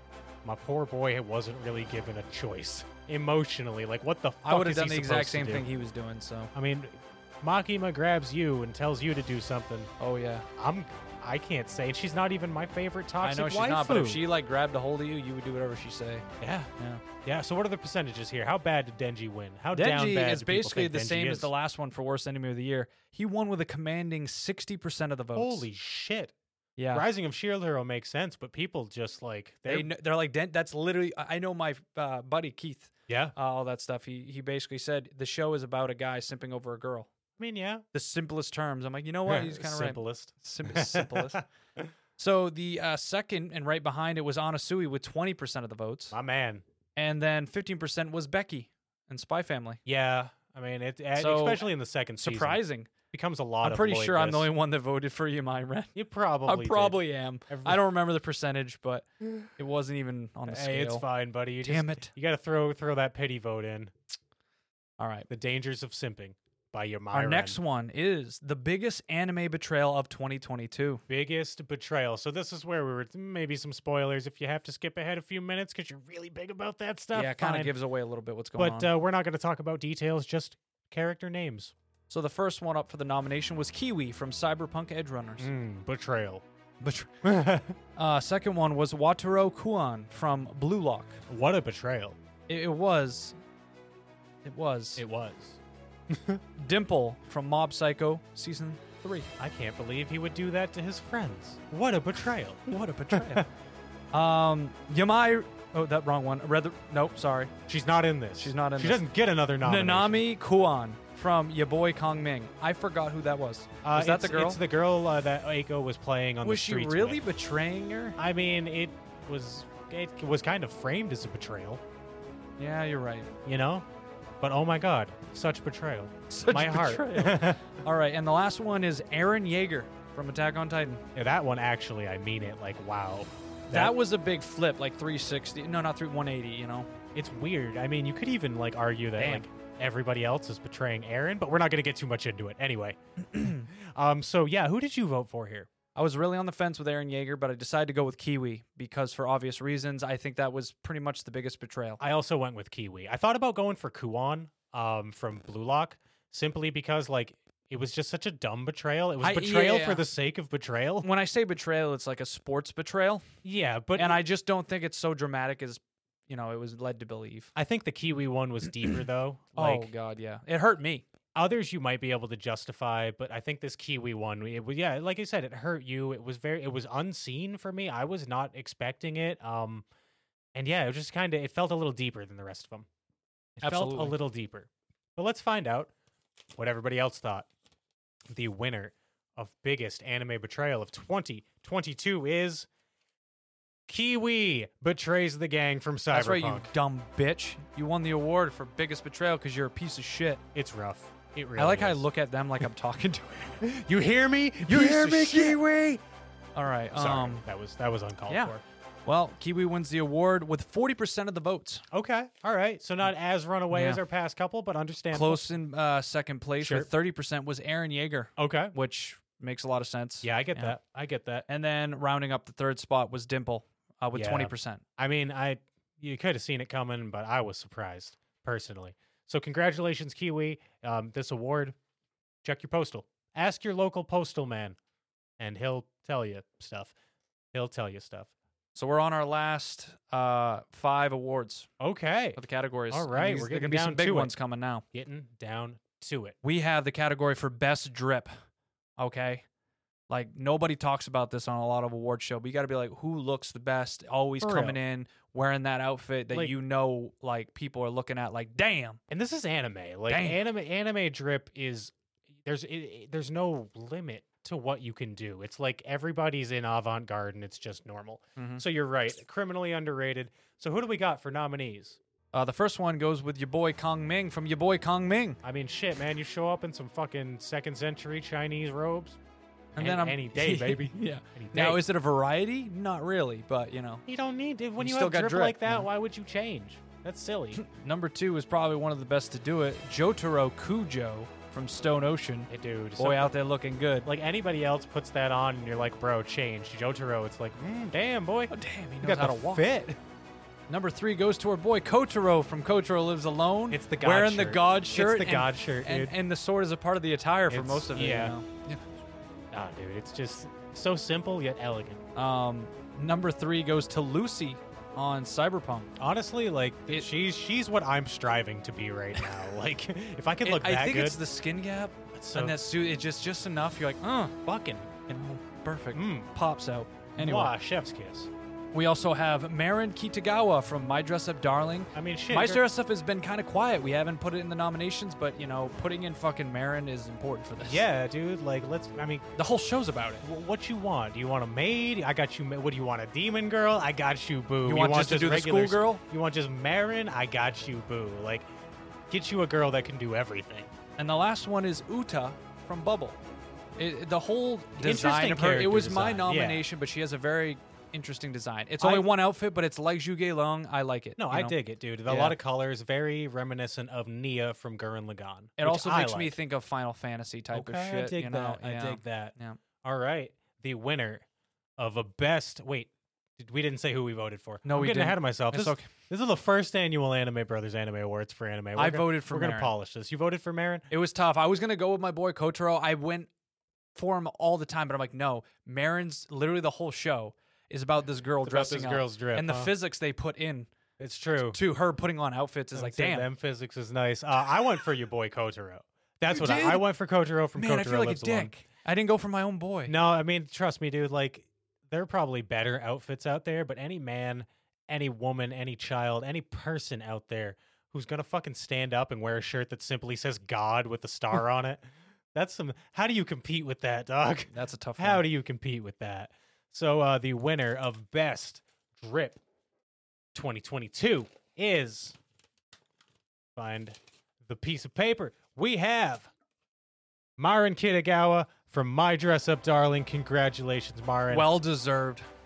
my poor boy wasn't really given a choice emotionally. Like, what the fuck I would have is done he the exact supposed to same do? thing he was doing. So I mean, Makima grabs you and tells you to do something. oh yeah. I'm. I can't say. And she's not even my favorite I toxic know she's waifu. not, but if she like grabbed a hold of you, you would do whatever she say. yeah. Yeah. Yeah, so what are the percentages here? How bad did Denji win? How down Denji bad is do people basically think the Denji same is? as the last one for worst enemy of the year. He won with a commanding sixty percent of the votes. Holy shit. yeah. Rising of Shield Hero makes sense, but people just like they're, They, kn- they're like Den- that's literally. I I know my uh, buddy Keith, yeah. uh, all that stuff. He he basically said the show is about a guy simping over a girl. I mean, yeah. The simplest terms. I'm like, you know what? He's kind of right. simplest. Sim- simplest. So the uh, second and right behind it was Anasui with twenty percent of the votes, My man. and then fifteen percent was Becky and Spy Family. Yeah. I mean, it, and So, especially in the second season, Surprising. it becomes a lot. I'm of pretty Lloyd sure I'm the lists. only one that voted for Yamai Ren. You probably. I did. probably am. Every- I don't remember the percentage, but it wasn't even on the scale. Hey, it's fine, buddy. You Damn just, it. You got to throw throw that pity vote in. All right. The dangers of simping by your Our next one is the biggest anime betrayal of 2022. biggest betrayal. So this is where we were maybe some spoilers if you have to skip ahead a few minutes because you're really big about that stuff. yeah, it kind fine. of gives away a little bit what's going But on. uh, we're not going to talk about details, just character names. so the first one up for the nomination was Kiwi from Cyberpunk Edge Runners. Mm. betrayal. Uh, second one was Wataru Kuan from Blue Lock. what a betrayal It, it was. It was. it was. Dimple from Mob Psycho season three. I can't believe he would do that to his friends. What a betrayal. What a betrayal. um, Yamai. Oh, that wrong one. Rather, nope. Sorry. She's not in this. She's not in She this. doesn't get another nomination. Nanami Kuan from your boy Kong Ming. I forgot who that was. Uh, Was that it's- the girl? It's the girl uh, that Aiko was playing on was the she streets. really with. betraying her? I mean, it was it was kind of framed as a betrayal, Yeah, you're right. you know. But oh my god, such betrayal! Such my betrayal. heart. All right, and the last one is Aaron Yeager from Attack on Titan. Yeah, that one actually, I mean it. Like wow, That, was a big flip, like 360. No, not 3 180. You know. it's weird. I mean, you could even like argue that Damn. like everybody else is betraying Aaron, but we're not going to get too much into it anyway. um, so yeah, who did you vote for here? I was really on the fence with Aaron Yeager, but I decided to go with Kiwi because, for obvious reasons, I think that was pretty much the biggest betrayal. I also went with Kiwi. I thought about going for Kuan um, from Blue Lock simply because like it was just such a dumb betrayal. It was I- betrayal yeah. for the sake of betrayal. When I say betrayal, it's like a sports betrayal, Yeah, but and I just don't think it's so dramatic as you know it was led to believe. I think the Kiwi one was deeper though. oh Like God, yeah, it hurt me. others you might be able to justify, but I think this Kiwi one, it was yeah, like I said, it hurt you. It was very it was unseen for me. I was not expecting it. Um and yeah, it was just kind of it felt a little deeper than the rest of them. It felt Absolutely. a little deeper. But let's find out what everybody else thought. The winner of biggest anime betrayal of 2022 is Kiwi betrays the gang from Cyberpunk. That's right, you dumb bitch. You won the award for biggest betrayal because you're a piece of shit. It's rough. It really I like how I is. look at them like I'm talking to. Him. You hear me? You hear me, Kiwi? All right, Sorry, um, that was that was uncalled yeah. for. Well, Kiwi wins the award with 40% of the votes. Okay, all right. So not as runaway Yeah. as our past couple, but understandable. Close in uh, second place Sure. with 30% was Aaron Yeager, Okay. which makes a lot of sense. Yeah, I get Yeah. that. I get that. And then rounding up the third spot was Dimple uh, with Yeah. 20%. I mean, I you could have seen it coming, but I was surprised personally. So congratulations, Kiwi. Um, this award. Check your postal. Ask your local postal man, and he'll tell you stuff. He'll tell you stuff. So we're on our last uh, five awards Okay, for the categories. All And right, these- we're there are gonna getting be some down big to it. ones coming now. getting down to it. We have the category for best drip. Okay. Like nobody talks about this on a lot of award show, but you got to be like, who looks the best? Always For coming in wearing that outfit that Like- you know, like people are looking at, like, damn. And this is anime. Like Damn. anime, anime drip is there's it, it- there's no limit to what you can do. It's like everybody's in avant garde, and it's just normal. Mhm. So you're right, criminally underrated. So who do we got for nominees? Uh, the first one goes with your boy Kong Ming from your boy Kong Ming, I mean, shit, man, you show up in some fucking second century Chinese robes. and An- then I'm any day, baby. yeah. and you Now date. is it a variety? Not really, but you know, you don't need it. When You you, still have got drip, drip, like that, yeah. why would you change? That's silly. number two is probably one of the best to do it. Jotaro Kujo from Stone Ocean, Hey, dude. boy some- out there looking good. like anybody else puts that on, and you're like, bro, change. Jotaro, it's like, mm, damn, boy. Oh damn, he You knows got how to the walk. fit. Number three goes to our boy Kotaro from Kotaro Lives Alone. It's the God wearing the shirt. God It's shirt. the and- God shirt, and, dude. and the sword is a part of the attire for It's- most of it. yeah. You know? Nah, dude, it's just so simple yet elegant. Um, number three goes to Lucy on Cyberpunk. Honestly, like It- she's she's what I'm striving to be right now. like if I could look I that think good, it's the skin gap it's so and that suit. It's just just enough. You're like, uh, fucking you know, perfect. mm, Pops out. Anyway, mwah, chef's kiss. we also have Marin Kitagawa from My Dress Up Darling. I mean, shit. My girl- Dress Up has been kind of quiet. We haven't put it in the nominations, but you know, putting in fucking Marin is important for this. Yeah, dude. Like, let's. I mean, the whole show's about it. wh- what you want? Do you want a maid? I got you. ma- What do you want? A demon girl? I got you, boo. You want just to do the regular s- schoolgirl? You want just Marin? I got you, boo. Like, get you a girl that can do everything. And the last one is Uta from Bubble. It, the whole design Interesting of her, it character was my design, yeah. nomination, but she has a very interesting design. It's I- only one outfit, but it's like Zhuge Long. I like it. No, you I know? dig it, dude. Yeah. A lot of colors, very reminiscent of Nia from Gurren Lagann. It which also I makes me like. think of Final Fantasy type okay, of shit. I dig you know? that. Yeah. I dig that. Yeah. All right, the winner of a best. Wait, did- we didn't say who we voted for. No, I'm we getting ahead didn't. of myself. It's This, okay. this is the first annual Anime Brothers Anime Awards for anime. We're I gonna- voted for We're gonna Marin. polish this. You voted for Marin. It was tough. I was gonna go with my boy Kotaro. I went for him all the time, but I'm like, no. Marin's literally the whole show is about this girl It's about dressing this up, girl's drip, and the huh? physics they put in It's true. to her putting on outfits is like, Them- damn. them physics is nice. Uh, I went for your boy Kotaro. That's You what I, I did? went for Kotaro from Man, Kotaro I feel like a Lives Alone. dick. I didn't go for my own boy. No, I mean, trust me, dude. Like, there are probably better outfits out there, but any man, any woman, any child, any person out there who's gonna fucking stand up and wear a shirt that simply says God with a star on it, that's some. How do you compete with that, dog? That's a tough How one. do you compete with that? So, uh, the winner of Best Drip 2022 is find the piece of paper. We have Marin Kitagawa from My Dress Up Darling. Congratulations, Marin. Well deserved.